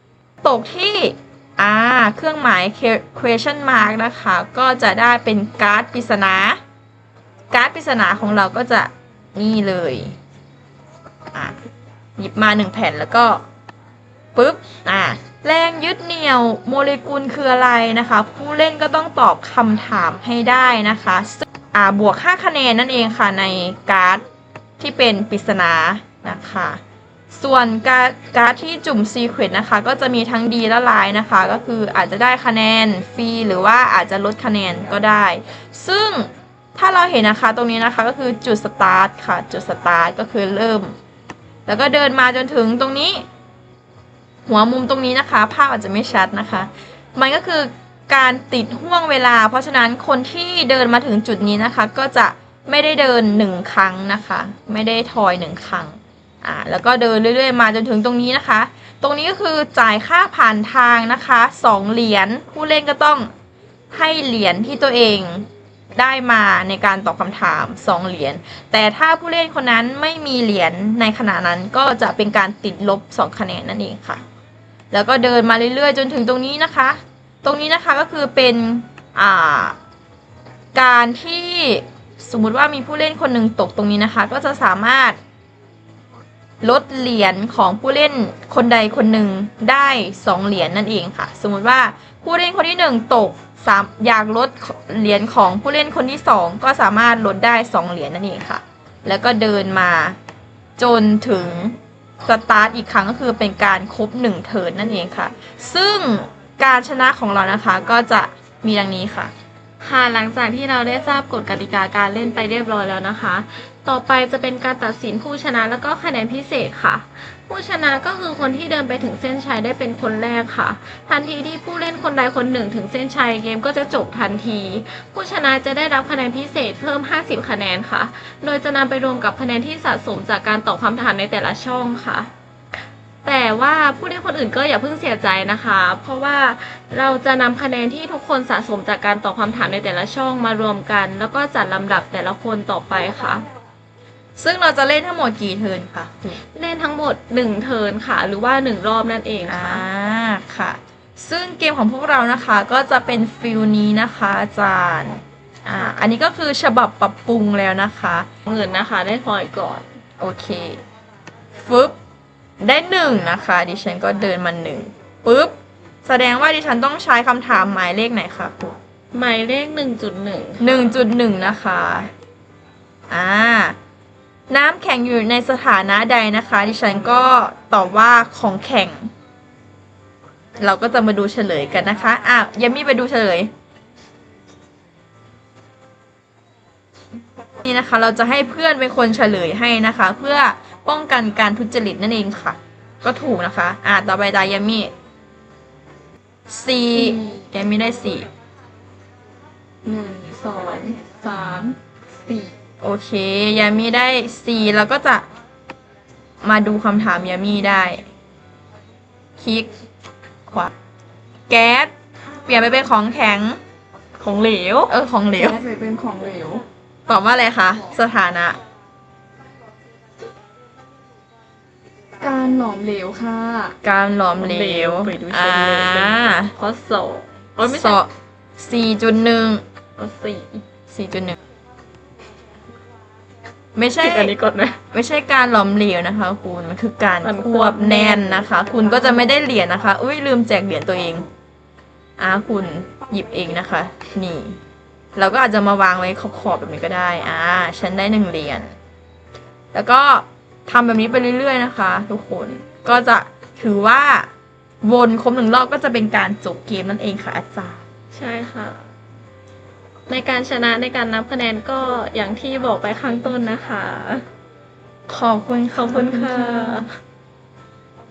ตกที่อ่าเครื่องหมาย question mark นะคะ ก็จะได้เป็นการ์ดปริศนาการ์ดปริศนาของเราก็จะนี่เลยอะหยิบมาหนึ่งแผ่นแล้วก็ปุ๊บอ่า แรงยึดเหนี่ยวโมเลกุลคืออะไรนะคะ ผู้เล่นก็ต้องตอบคำถามให้ได้นะคะซึ่งอ่าบวก 5 คะแนนนั่นเองค่ะในการ์ดที่เป็นปริศนานะคะ ส่วนการดการดที่จุ่มซีเครตนะคะ ก็จะมีทั้งดีและร้ายนะคะ ก็คืออาจจะได้คะแนนฟรีหรือว่าอาจจะลดคะแนนก็ได้ ซึ่งถ้าเราเห็นนะคะตรงนี้นะคะก็คือจุดสตาร์ทค่ะ จุดสตาร์ทก็คือเริ่ม แล้วก็เดินมาจนถึงตรงนี้ หัวมุมตรงนี้นะคะ ภาพอาจจะไม่ชัดนะคะ มันก็คือการติดห่วงเวลา เพราะฉะนั้นคนที่เดินมาถึงจุดนี้นะคะ ก็จะไม่ได้เดินหนึ่งครั้งนะคะ ไม่ได้ทอยหนึ่งครั้งอ่าแล้วก็เดินเรื่อยๆ มาจนถึงตรงนี้นะคะ ตรงนี้ก็คือจ่ายค่าผ่านทางนะคะสองเหรียญผู้เล่นก็ต้องให้เหรียญที่ตัวเองได้มาในการตอบคำถามสองเหรียญแต่ถ้าผู้เล่นคนนั้นไม่มีเหรียญในขณะนั้นก็จะเป็นการติดลบสองคะแนนนั่นเองค่ะ แล้วก็เดินมาเรื่อยๆ จนถึงตรงนี้นะคะ ตรงนี้นะคะก็คือเป็นอ่าการที่สมมุติว่ามีผู้เล่นคนหนึ่งตกตรงนี้นะคะ ก็จะสามารถลดเหรียญของผู้เล่นคนใดคนหนึ่งได้ 2 เหรียญนั่นเองค่ะ สมมุติว่าผู้เล่นคนที่ 1 ตกสามอยากลดเหรียญของผู้เล่นคนที่ 2 ก็สามารถลดได้ 2 เหรียญนั่นเองค่ะ แล้วก็เดินมาจนถึง สตาร์ทอีกครั้งก็คือเป็นการครบ1เทิร์นนั่นเองค่ะ ซึ่งการชนะของเรานะคะก็จะมีดังนี้ค่ะ ค่ะหลังจากที่เราได้ทราบกฎกติกาการเล่นไปเรียบร้อยแล้วนะคะ ต่อไปจะเป็นการตัดสินผู้ชนะแล้วก็คะแนนพิเศษค่ะ ผู้ชนะก็คือคนที่เดินไปถึงเส้นชัยได้เป็นคนแรกค่ะ ทันทีที่ผู้เล่นคนใดคนหนึ่งถึงเส้นชัยเกมก็จะจบทันที ผู้ชนะจะได้รับคะแนนพิเศษเพิ่ม 50 คะแนนค่ะ โดยจะนำไปรวมกับคะแนนที่สะสมจากการตอบคำถามในแต่ละช่องค่ะแต่ว่าผู้เล่นคนอื่นก็อย่าเพิ่งเสียใจนะคะ เพราะว่าเราจะนำคะแนนที่ทุกคนสะสมจากการตอบคำถามในแต่ละช่องมารวมกัน แล้วก็จัดลำดับแต่ละคนต่อไปค่ะ ซึ่งเราจะเล่นทั้งหมดกี่เทิร์นคะครูเล่นทั้งหมด 1 เทิร์นค่ะ หรือว่า 1 รอบนั่นเองอ่าค่ะค่ะ ซึ่งเกมของพวกเรานะคะก็จะเป็นฟิลนี้นะคะอาจารย์อ่าอันนี้ก็คือฉบับปรับปรุงแล้วนะคะเงินนะคะได้พอยก่อน โอเคฟึบได้หนึ่งนะคะ ดิฉันก็เดินมาหนึ่งปุ๊บแสดงว่าดิฉันต้องใช้คำถามหมายเลขไหนคะครูหมายเลข1.1หนึ่งจุดหนึ่งนะคะ อ่า น้ำแข็งอยู่ในสถานะใดนะคะ ดิฉันก็ตอบว่าของแข็ง เราก็จะมาดูเฉลยกันนะคะ อะยามี่ไปดูเฉลย นี่นะคะ เราจะให้เพื่อนเป็นคนเฉลยให้นะคะ เพื่อป้องกันการทุจริตนั่นเองค่ะ ก็ถูกนะคะ อะต่อไปตายามี่สี่ยามี่ได้สี่หนึ่งสองสามสี่ โอเคยามีได้สี่แล้วก็จะมาดูคำถามยามีได้ คลิกขวาแก๊สเปลี่ยนไปเป็นของแข็ง ของเหลว เออของเหลว แก๊สไปเป็นของเหลว ตอบว่าอะไรคะ สถานะ การหลอมเหลวค่ะ การหลอมเหลวไปดูเฉอ่าลยกันข้อสองโอ้ยไม่สใช่อสี่จุดหนึ่งข้อสี่ สี่จุดหนึ่ง ไม่ใช่คิดอันนี้ก่อนไหมไม่ใช่การหลอมเหลวนะคะ คุณมันคือการมันควบควบแน่แน่นนนะคะ คุณก็จะไม่ได้เหรียญนะคะ อุ้ยลืมแจกเหรียญตัวเองอ่าคุณหยิบเองนะคะ นี่ เราก็อาจจะมาวางไว้ขอบๆแบบนี้ก็ได้ อ่า ฉันได้หนึ่งเหรียญแล้วก็ทำแบบนี้ไปเรื่อย ๆ นะคะ ทุกคนก็จะถือว่าวนครบหนึ่งรอบก็จะเป็นการจบเกมนั่นเองค่ะอาจารย์ ใช่ค่ะ ในการชนะในการนับคะแนนก็อย่างที่บอกไปข้างต้นนะคะ ขอบคุณขอบคุณค่ะ